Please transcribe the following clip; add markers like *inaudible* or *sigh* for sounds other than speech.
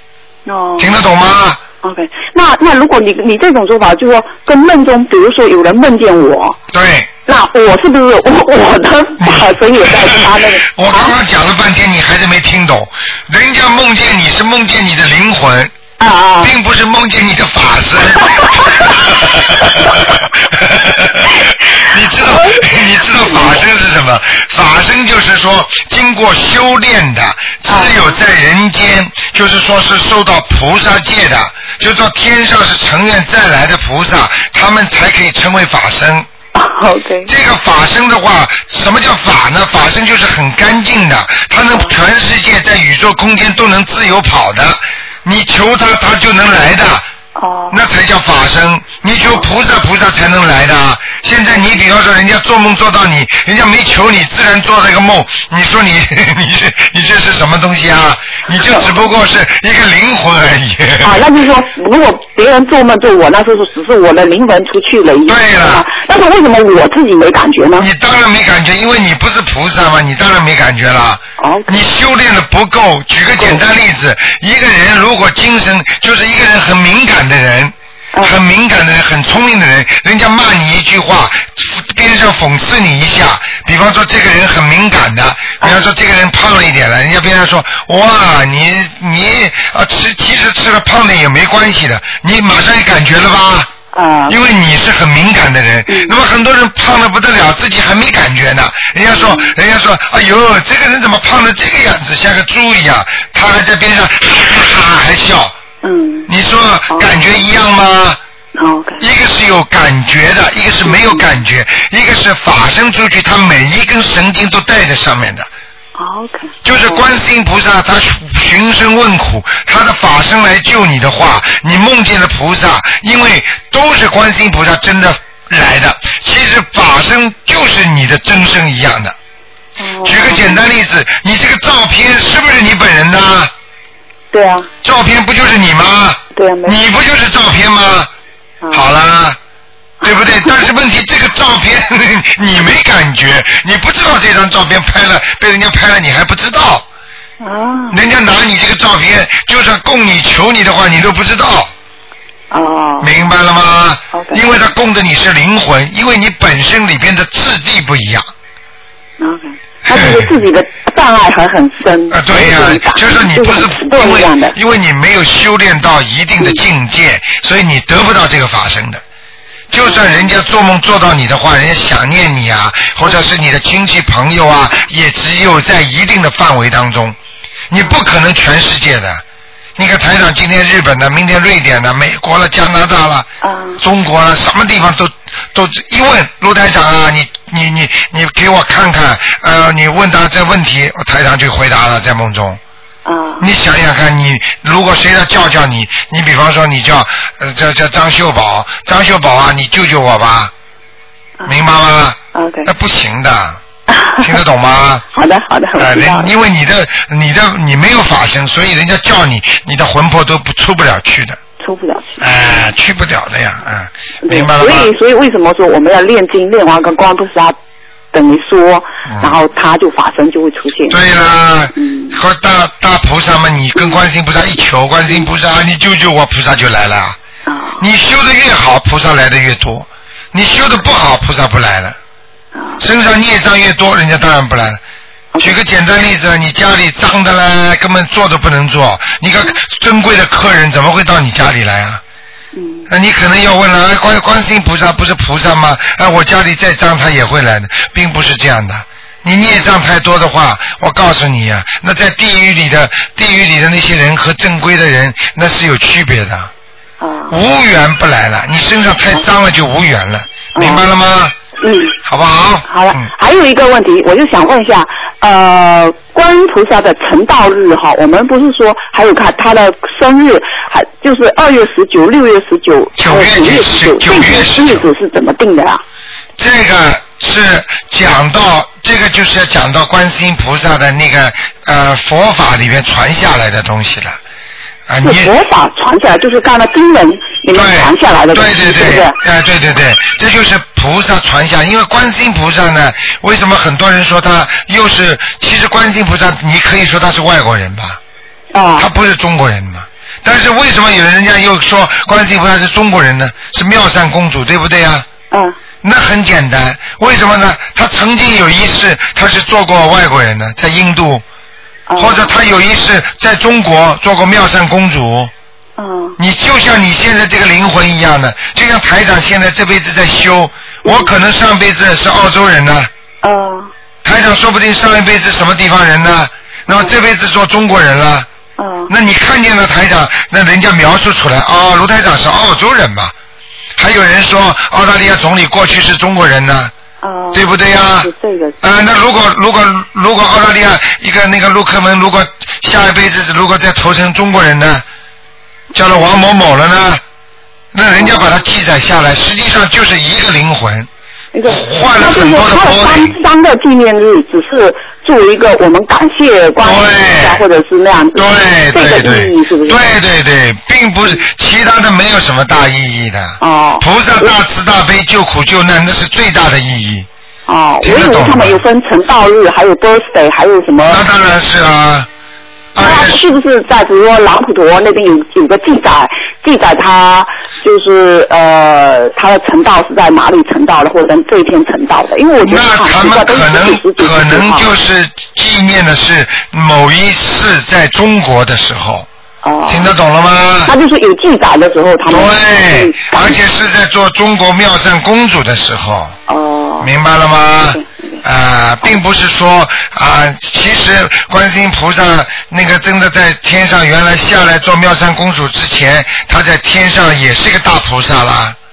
哦听得懂吗？ ，OK，那那如果你你这种做法，就是说跟梦中，比如说有人梦见我，对。？那我是不是我我的 *laughs* 法身也在他那里 *laughs* 啊我刚刚讲了半天，你还是没听懂。人家梦见你是梦见你的灵魂，啊啊！并不是梦见你的法身。 *laughs* 你知道， *laughs* 你知道法身是什么？法身就是说经过修炼的，只有在人间，就是说是受到菩萨戒的，就说天上是成愿再来的菩萨，他们才可以称为法身。 OK，这个法身的话，什么叫法呢？法身就是很干净的，它能全世界在宇宙空间都能自由跑的。你求它，它就能来的，哦，那才叫法身。你求菩萨，菩萨才能来的。现在你比方说，人家做梦做到你，人家没求你，自然做了一个梦。你说你 *laughs* 你这你这是什么东西啊？你就只不过是一个灵魂而已。啊，那就是说，如果别人做梦做我，那就是只是我的灵魂出去了一样。对了是吧但是为什么我自己没感觉呢你当然没感觉，因为你不是菩萨嘛，你当然没感觉了。哦你修炼的不够。举个简单例子，一个人如果精神就是一个人很敏感的人。嗯很敏感的人，很聪明的人，人家骂你一句话，边上讽刺你一下。比方说，这个人很敏感的，比方说这个人胖了一点了，人家边上说：“哇，你你啊吃其实吃了胖点也没关系的。”你马上也感觉了吧？啊，因为你是很敏感的人，那么很多人胖的不得了，自己还没感觉呢。人家说，人家说，哎呦，这个人怎么胖成这个样子，像个猪一样？他还在边上哈哈哈还笑，嗯哦你说感觉一样吗？ ，OK，一个是有感觉的，一个是没有感觉，一个是法身出去，他每一根神经都带在上面的。 OK，就是观世音菩萨，他寻寻声问苦，他的法身来救你的话，你梦见了菩萨，因为都是观世音菩萨真的来的。其实法身就是你的真身一样的。哦举个简单例子，你这个照片是不是你本人的？对啊，照片不就是你吗？对啊，没你不就是照片吗？啊好啦，对 *laughs* 不对？但是问题，这个照片 *laughs* 你没感觉，你不知道这张照片拍了，被人家拍了，你还不知道。啊人家拿你这个照片，就算供你求你的话，你都不知道，哦，明白了吗好的？因为他供的你是灵魂，因为你本身里边的质地不一样。 o *laughs* k 他这个自己的障碍还很深啊，对呀、就是说你不是都因一样为的，因为你没有修炼到一定的境界，所以你得不到这个法身的。就算人家做梦做到你的话，人家想念你啊，或者是你的亲戚朋友啊，也只有在一定的范围当中，你不可能全世界的。你看台长今天日本的，明天瑞典的，美国了，加拿大了，啊中国了，什么地方都都一问卢台长啊，你你你你给我看看，呃，你问他这问题，台长就回答了，在梦中。啊你想想看，你如果谁来叫叫你，你比方说你叫呃叫叫张秀宝，张秀宝啊，你救救我吧，明白吗？ ，OK，那不行的，听得懂吗？ *laughs* 好的好的，呃，我知道人了。因为你的你的你没有法身，所以人家叫你，你的魂魄都不出不了去的，出不了去。哎、去不了的呀，嗯、对明白了吗？所以，所以为什么说我们要念经，念完跟观不是他啊等于说，嗯然后他就法身就会出现。对啦嗯，和大大菩萨嘛，你跟观世音菩萨一求，观世音菩萨，你救救我，菩萨就来了。啊你修的越好，菩萨来的越多；你修的不好，菩萨不来了。啊身上孽障越多，人家当然不来了。举个简单例子，你家里脏的啦，根本坐都不能坐，你个珍贵的客人怎么会到你家里来啊？嗯那你可能要问了，哎，观观世音菩萨不是菩萨吗？哎，我家里再脏他也会来的，并不是这样的。你孽障太多的话，我告诉你呀、啊那在地狱里的地狱里的那些人和正规的人那是有区别的。啊无缘不来了，你身上太脏了就无缘了，嗯明白了吗？嗯，好不好？好了嗯，，还有一个问题，我就想问一下，呃，观音菩萨的成道日哈，我们不是说还有他他的生日，还就是二月十九、六月十九、九还有月五月十十九九，九这月十些九日子是怎么定的啊？这个是讲到这个就是要讲到观世音菩萨的那个呃佛法里面传下来的东西了啊，是你佛法传下来，就是刚才经文里面对传下来的东对西，对是不对，是哎、？对对对，这就是菩萨传下。因为观世音菩萨呢，为什么很多人说他又是？其实观世音菩萨，你可以说他是外国人吧？啊他不是中国人嘛。但是为什么有人家又说观世音菩萨是中国人呢？是妙善公主，对不对啊？嗯那很简单，为什么呢？他曾经有一世他是做过外国人的，在印度，啊或者他有一世在中国做过妙善公主。嗯你就像你现在这个灵魂一样的，就像台长现在这辈子在修，我可能上辈子是澳洲人呢、哦嗯台长说不定上一辈子什么地方人呢，那么这辈子做中国人了。嗯那你看见了台长，那人家描述出来，哦，卢台长是澳洲人嘛？还有人说澳大利亚总理过去是中国人呢，嗯，对不对呀、啊是？这个那如果如果如果澳大利亚一个那个陆克文，如果下一辈子如果再投成中国人呢，叫了王某某了呢，那人家把它记载下来，实际上就是一个灵魂。那个换了很多的那就是他有三三个纪念日，只是作为一个我们感谢观音菩萨，对或者是那样子，对对这个对意义是不，是？对对对，并不是其他的没有什么大意义的。哦菩萨大慈大悲救苦救难，那是最大的意义。哦，我听以得懂为他们有分成道日，还有 birthday，还有什么？那当然是啊，二哦那月是不是在比如说朗普陀那边有有个记载，记载他就是呃他的成道是在哪里成道的，或者这一天成道的？因为我觉得那好他奇怪们都是可能自己可能自己就是纪念的是某一次在中国的时候，哦，听得懂了吗？他就是有记载的时候，他们对嗯，而且是在做中国妙善公主的时候。哦，嗯明白了吗对？啊、并不是说啊、其实观世音菩萨那个真的在天上原来下来做妙善公主之前，他在天上也是个大菩萨啦，